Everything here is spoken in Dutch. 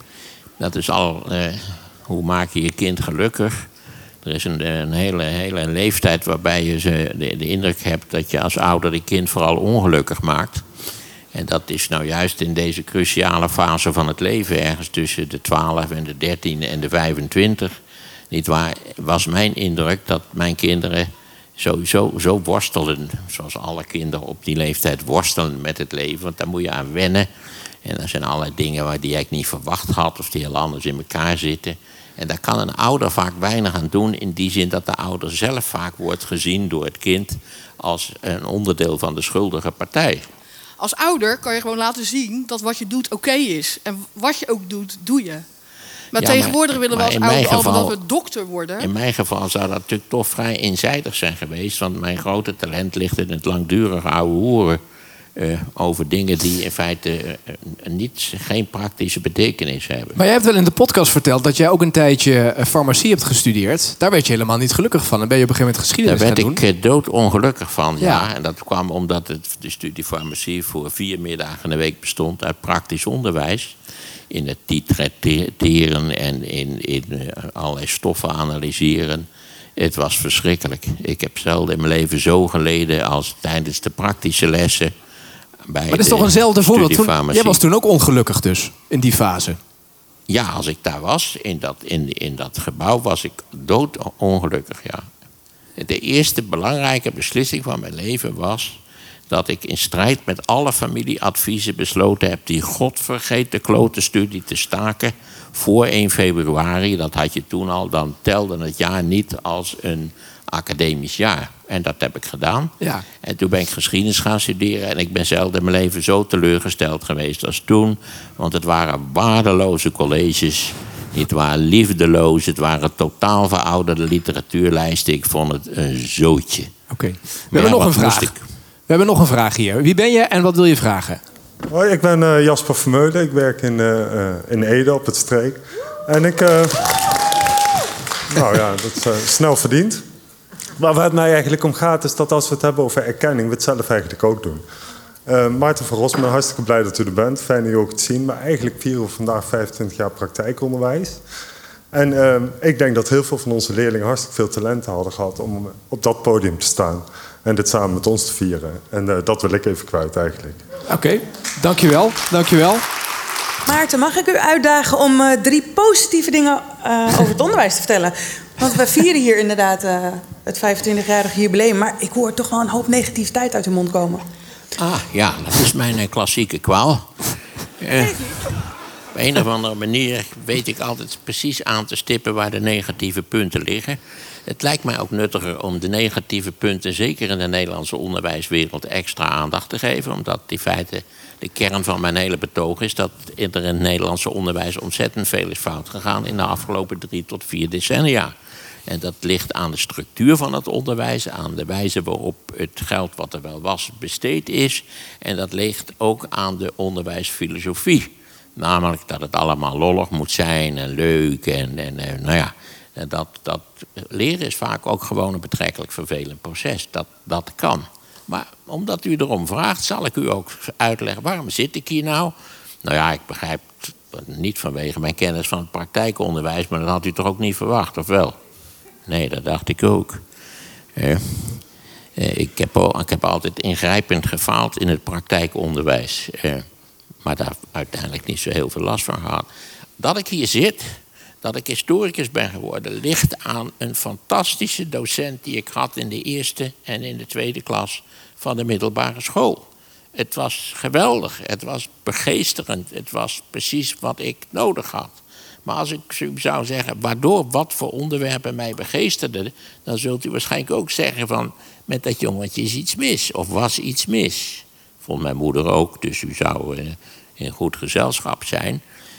dat is al. Eh, hoe maak je je kind gelukkig? Er is een, een hele, hele leeftijd waarbij je ze de, indruk hebt dat je als ouder je kind vooral ongelukkig maakt. En dat is nou juist in deze cruciale fase van het leven, ergens tussen de 12 en de 13 en de 25. Niet waar, was mijn indruk dat mijn kinderen sowieso zo worstelen, zoals alle kinderen op die leeftijd worstelen met het leven. Want daar moet je aan wennen. En er zijn allerlei dingen waar die ik niet verwacht had, of die heel anders in elkaar zitten. En daar kan een ouder vaak weinig aan doen, in die zin dat de ouder zelf vaak wordt gezien door het kind als een onderdeel van de schuldige partij. Als ouder kan je gewoon laten zien dat wat je doet oké is. En wat je ook doet, doe je. Maar tegenwoordig willen we als ouder geval, dat we dokter worden. In mijn geval zou dat natuurlijk toch vrij eenzijdig zijn geweest. Want mijn grote talent ligt in het langdurige oude hoeren. Uh, over dingen die in feite uh, niet, geen praktische betekenis hebben. Maar jij hebt wel in de podcast verteld dat jij ook een tijdje farmacie hebt gestudeerd. Daar werd je helemaal niet gelukkig van. En ben je op een gegeven moment geschiedenis Daar werd ik doodongelukkig van, ja. ja. En dat kwam omdat het, de studie farmacie voor vier middagen in de week bestond uit praktisch onderwijs. In het titretteren en in, in allerlei stoffen analyseren. Het was verschrikkelijk. Ik heb zelden in mijn leven zo geleden als tijdens de praktische lessen maar dat is toch eenzelfde voorbeeld? Toen, jij was toen ook ongelukkig dus, in die fase? Ja, als ik daar was, in dat, in, in dat gebouw, was ik doodongelukkig, ja. De eerste belangrijke beslissing van mijn leven was dat ik in strijd met alle familieadviezen besloten heb die godvergeten klote studie te staken voor 1 februari. Dat had je toen al, dan telde het jaar niet als een academisch jaar. En dat heb ik gedaan. Ja. En toen ben ik geschiedenis gaan studeren. En ik ben zelden in mijn leven zo teleurgesteld geweest als toen. Want het waren waardeloze colleges. Het waren liefdeloos. Het waren totaal verouderde literatuurlijsten. Ik vond het een zootje. Oké. We hebben nog een vraag. We hebben nog een vraag hier. Wie ben je en wat wil je vragen? Hoi, ik ben uh, Jasper Vermeulen. Ik werk in, uh, in Ede op het streek. En ik... Uh... nou ja, dat is snel verdiend. Maar waar het mij eigenlijk om gaat, is dat als we het hebben over erkenning, we het zelf eigenlijk ook doen. Uh, Maarten van Rossum, hartstikke blij dat u er bent. Fijn dat u ook het zien. Maar eigenlijk vieren we vandaag 25 jaar praktijkonderwijs. En uh, ik denk dat heel veel van onze leerlingen hartstikke veel talenten hadden gehad om op dat podium te staan. En dit samen met ons te vieren. En uh, dat wil ik even kwijt eigenlijk. Oké, okay. dankjewel. Dankjewel. Maarten, mag ik u uitdagen om eh, drie positieve dingen eh, over het onderwijs te vertellen? Want we vieren hier inderdaad eh, het 25-jarige jubileum, maar ik hoor toch wel een hoop negativiteit uit uw mond komen. Ah, ja, dat is mijn eh, klassieke kwaal. Eh, op een of andere manier weet ik altijd precies aan te stippen waar de negatieve punten liggen. Het lijkt mij ook nuttiger om de negatieve punten, zeker in de Nederlandse onderwijswereld, extra aandacht te geven. Omdat in feite de kern van mijn hele betoog is dat er in het Nederlandse onderwijs ontzettend veel is fout gegaan in de afgelopen drie tot vier decennia. En dat ligt aan de structuur van het onderwijs, aan de wijze waarop het geld wat er wel was besteed is. En dat ligt ook aan de onderwijsfilosofie. Namelijk dat het allemaal lollig moet zijn en leuk. En, en, eh, nou ja, dat, dat leren is vaak ook gewoon een betrekkelijk vervelend proces. Dat, dat kan. Maar omdat u erom vraagt, zal ik u ook uitleggen waarom zit ik hier nou. Nou ja, ik begrijp niet vanwege mijn kennis van het praktijkonderwijs, maar dat had u toch ook niet verwacht, of wel? Nee, dat dacht ik ook. Eh, ik, heb al, ik heb altijd ingrijpend gefaald in het praktijkonderwijs. maar daar uiteindelijk niet zo heel veel last van gehad. Dat ik hier zit, dat ik historicus ben geworden, ligt aan een fantastische docent die ik had in de eerste en in de tweede klas van de middelbare school. Het was geweldig, het was begeesterend, het was precies wat ik nodig had. Maar als ik zou zeggen waardoor wat voor onderwerpen mij begeesterden, dan zult u waarschijnlijk ook zeggen van met dat jongetje is iets mis of was iets mis. Vond mijn moeder ook, dus u zou eh, in goed gezelschap zijn.